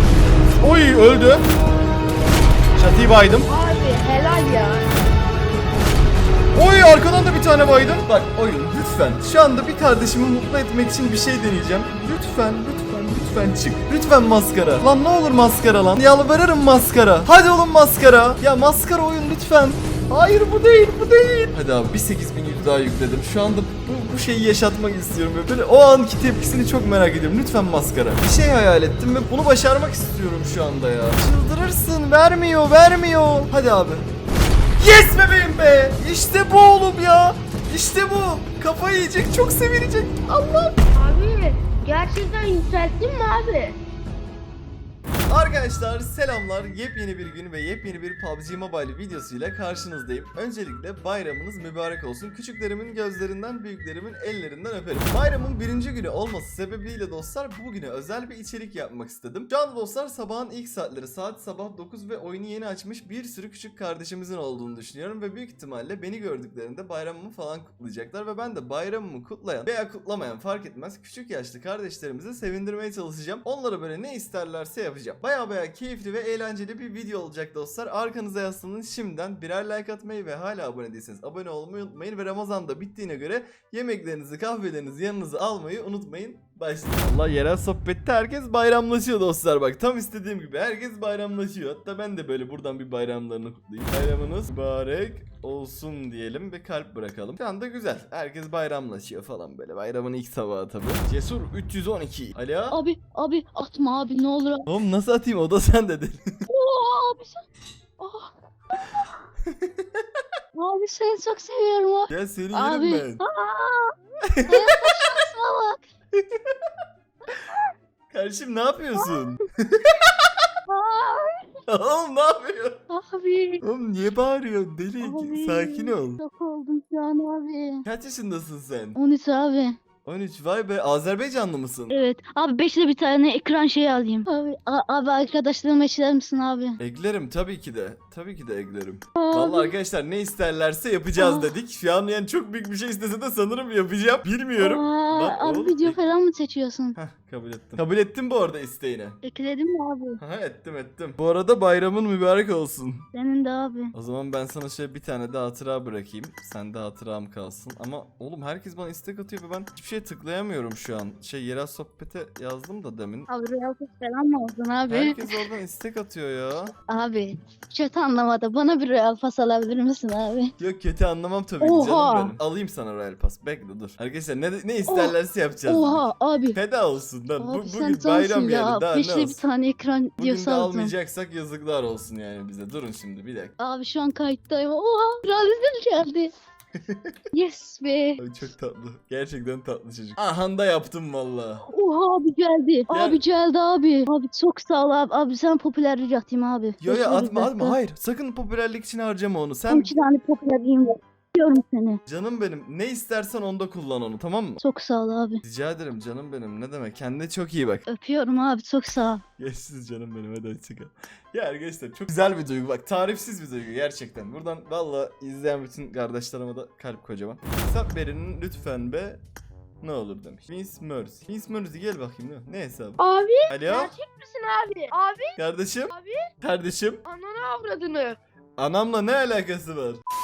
Oy öldü. Çatıyı baydım. Abi helal ya. Oy arkadan da bir tane baydım. Bak oyun lütfen. Şu anda bir kardeşimi mutlu etmek için bir şey deneyeceğim. Lütfen lütfen lütfen çık. Lütfen maskara. Lan ne olur maskara lan. Yalvarırım maskara. Hadi oğlum maskara. Ya maskara oyun lütfen. Hayır bu değil bu değil. Hadi abi bir 8100 daha yükledim. Şu anda bu, bu şeyi yaşatmak istiyorum. ve Böyle o anki tepkisini çok merak ediyorum. Lütfen maskara. Bir şey hayal ettim ve bunu başarmak istiyorum şu anda ya. Çıldırırsın. Vermiyor vermiyor. Hadi abi. Yes bebeğim be! İşte bu oğlum ya! İşte bu! Kafayı yiyecek, çok sevinecek. Allah! Gerçekten yükselttin mi abi? Arkadaşlar selamlar. Yepyeni bir gün ve yepyeni bir PUBG Mobile videosuyla karşınızdayım. Öncelikle bayramınız mübarek olsun. Küçüklerimin gözlerinden, büyüklerimin ellerinden öperim. Bayramın birinci günü olması sebebiyle dostlar bugüne özel bir içerik yapmak istedim. Şu anda dostlar sabahın ilk saatleri saat sabah 9 ve oyunu yeni açmış bir sürü küçük kardeşimizin olduğunu düşünüyorum ve büyük ihtimalle beni gördüklerinde bayramımı falan kutlayacaklar ve ben de bayramımı kutlayan veya kutlamayan fark etmez küçük yaşlı kardeşlerimizi sevindirmeye çalışacağım. Onlara böyle ne isterlerse yapacağım. Baya baya keyifli ve eğlenceli bir video olacak dostlar. Arkanıza yaslanın şimdiden birer like atmayı ve hala abone değilseniz abone olmayı unutmayın ve Ramazan da bittiğine göre yemeklerinizi kahvelerinizi yanınıza almayı unutmayın. Başlayalım. Allah yerel sohbette herkes bayramlaşıyor dostlar bak tam istediğim gibi herkes bayramlaşıyor. Hatta ben de böyle buradan bir bayramlarını kutlayayım. Bayramınız mübarek olsun diyelim ve kalp bırakalım. Şu anda güzel. Herkes bayramlaşıyor falan böyle. Bayramın ilk sabahı tabii. Cesur 312. Alo. Abi abi atma abi ne olur. Oğlum nasıl atayım o da sen dedin. Oo, abi sen. Ah. abi seni çok seviyorum abi. Gel seni yerim ben. Aa. Bak. Kardeşim ne yapıyorsun? Oğlum ne yapıyorsun? Abi. Oğlum niye bağırıyorsun deli? Abi. Sakin ol. Çok oldum şu an abi. Kaç yaşındasın sen? 13 abi. 13 vay be Azerbaycanlı mısın? Evet. Abi 5'le bir tane ekran şey alayım. Abi, a- abi arkadaşlarıma ekler misin abi? Eklerim tabii ki de. Tabii ki de eklerim. Vallahi arkadaşlar ne isterlerse yapacağız Ah. dedik. Şu an yani çok büyük bir şey istese de sanırım yapacağım. Bilmiyorum. Aa, Lan abi oğlum, video ek- falan mı seçiyorsun? Heh kabul ettim. Kabul ettim bu arada isteğini. Ekledim mi abi? Ha ettim ettim. Bu arada bayramın mübarek olsun. Senin de abi. O zaman ben sana şöyle bir tane de hatıra bırakayım. Sende hatıram kalsın. Ama oğlum herkes bana istek atıyor ve ben hiçbir şey tıklayamıyorum şu an. Şey yerel sohbete yazdım da demin. Abi Real falan mı oldun abi? Herkes oradan istek atıyor ya. Abi kötü anlamadı. Bana bir Real pas alabilir misin abi? Yok kötü anlamam tabii ki Oha. canım benim. Alayım sana Royal Pass. Bekle dur. Arkadaşlar ne, ne isterlerse yapacağız. Oha abi. Feda olsun lan. Bu, Abi sen bugün bayram cansın yani ya. daha ne Peşte bir olsun. tane ekran Bugün de diyorsa aldım. almayacaksak yazıklar olsun yani bize. Durun şimdi bir dakika. Abi şu an kayıttayım. Oha realizm geldi. Yes be. Ay çok tatlı. Gerçekten tatlı çocuk. Ahanda yaptım valla. Oha abi geldi. Gel. Abi geldi abi. Abi çok sağ ol abi. Abi sen popülerlik atayım abi. Yo yo atma atma hayır. Sakın popülerlik için harcama onu. Sen iki tane popülerliğim var. Diyorum seni. canım benim ne istersen onda kullan onu tamam mı? Çok sağ ol abi. Rica ederim canım benim. Ne demek? Kendine çok iyi bak. Öpüyorum abi çok sağ ol. Geçsiz canım benim hadi hoşçakal. Ya arkadaşlar çok güzel bir duygu bak tarifsiz bir duygu gerçekten. Buradan valla izleyen bütün kardeşlerime de kalp kocaman. Hesap verin lütfen be. Ne olur demiş. Miss Mercy. Miss Mercy gel bakayım ne? Ne hesabı? Abi Alo? gerçek misin abi? Abi Kardeşim? Abi? Kardeşim? ananı avradını. Anamla ne alakası var?